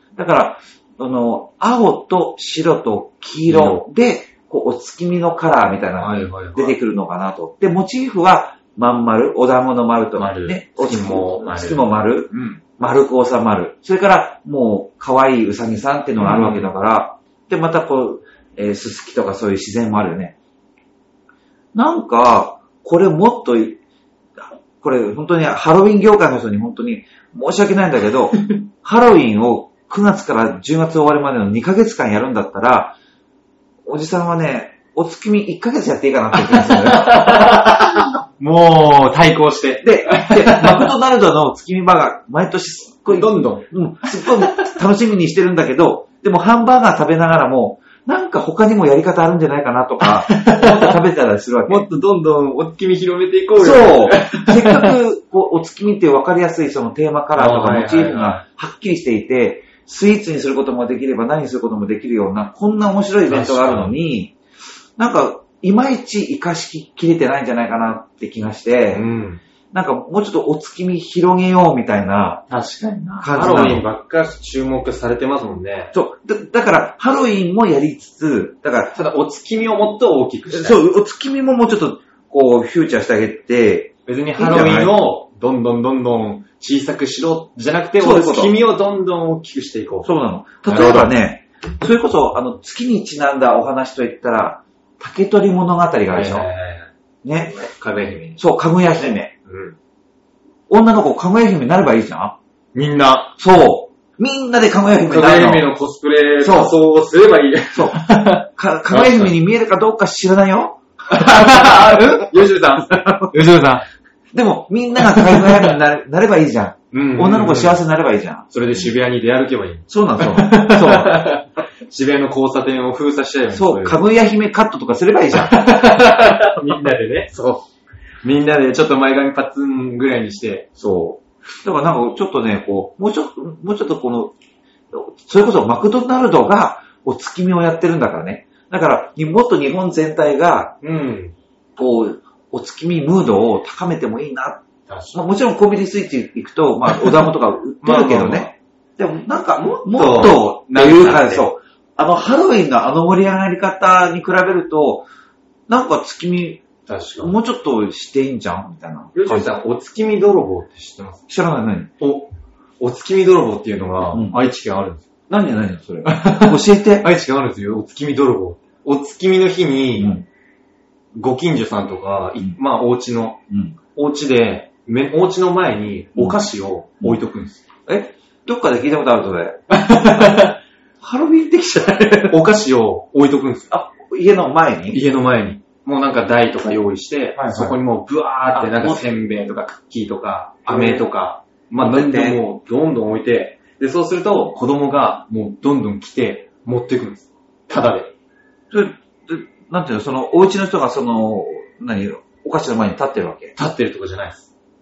だから、あの、青と白と黄色で、こう、お月見のカラーみたいなのがいはい出てくるのかなと。で、モチーフは、まん丸、お団子の丸と、丸ね、お月も丸月も丸、うん。丸く収まる。それから、もう、可愛いうさぎさんっていうのがあるわけだから、で、またこう、えーすすきとかそういう自然もあるよね。なんか、これもっとい、これ本当にハロウィン業界の人に本当に申し訳ないんだけ ど、ハロウィンを9月から10月終わりまでの2ヶ月間やるんだったら、おじさんはね、お月見1ヶ月やっていいかなって気がするんだよ。もう、対抗しで、て。でマクドナルドの月見バーガー、毎年すっごいどんどん。うん、すっごい楽しみにしてるんだけど、でもハンバーガー食べながらも、なんか他にもやり方あるんじゃないかなとか、思って食べてたりするわけ。もっとどんどんお月見広めていこうよ。そう。せっかく、こう、お月見って分かりやすいそのテーマカラーとあかーモチーフはいはいはがはっきりしていて、スイーツにすることもできれば何にすることもできるような、こんな面白いイベントがあるのに、なんか、いまいち活かしきれてないんじゃないかなって気がして、うん。なんかもうちょっとお月見広げようみたいな確かにな。感ハじなの。ロウィンばっか注目されてますもんね。そう。だだから、ハロウィンもやりつつ、だから、ただ、お月見をもっと大きくしたい。そう、お月見ももうちょっと、こう、フューチャーしてあげて、別にハロウィンをどんどんどんどん小さくしろ、じゃなくて、そういおうこと月見をどんどん大きくしていこう。そうなの。なる例えほどばね、それこそ、あの、月にちなんだお話といったら、竹取物語があるでしょ。はいはいはいはいね。かぐや姫に。そう、かぐや姫。うん。女の子、かぐや姫になればいいじゃんみんな、そう。みんなでかぐや姫かにぐなやる姫の。のコスプレ、そう仮装をすればいい。 そう。か、かぐや姫に見えるかどうか知らないよ。吉部さん。吉部さでも、みんながかぐや姫になれ なればいいじゃ。ん。うん女の子幸せ。せになればいいじゃん。それで渋谷に出歩けばいい。そうなの、そうな の。そう。渋谷の交差点を封鎖しちゃえばいい。そう、かぐや姫カットとかすればいいじゃん。みんなでね。そう。みんなでちょっと前髪パツンぐらいにして。そう。だからなんかちょっとね、こう、もうちょっと、もうちょっとこの、それこそマクドナルドがお月見をやってるんだからね。だから、にもっと日本全体が、うん。こう、お月見ムードを高めてもいいな。確かまあ、もちろんコンビニスイッチ行くと、まあ、お団子とか売ってるけどまあまあね。でも、なんか、もっと、ももっとっとっていうなんか、かねそう。あの、ハロウィンのあの盛り上がり方に比べると、なんか月見、に。確かに。もうちょっとしていいんじゃんみたいな。吉部さん、お月見泥棒って知ってます知らない、何お、お月見泥棒っていうのがうん愛知県あるんですよ。何よ何よそれ。教えて。愛知県あるんですよ、お月見泥棒。お月見の日うに、ん。ご近所さんとか、いうんまあお家の、うん。お家で、めお家の前にお菓子を置いとくんですよ。えどっかで聞いたことあるそれ。 ハロウィン的じゃないお菓子を置いとくんですよ。あ、家の前に家の前に。もうなんか台とか用意して、はいはいそこにもうブワーってあなんもかうせんべいとかクッキーとか、うん飴とか、まあ置どいんてどんもうどんどん置いて、で、そうすると子供がもうどんどん来て持ってくんです。ただで。それ、でなんていうの、その、お家の人がその、何お菓子の前に立ってるわけ。立ってるとかじゃないです。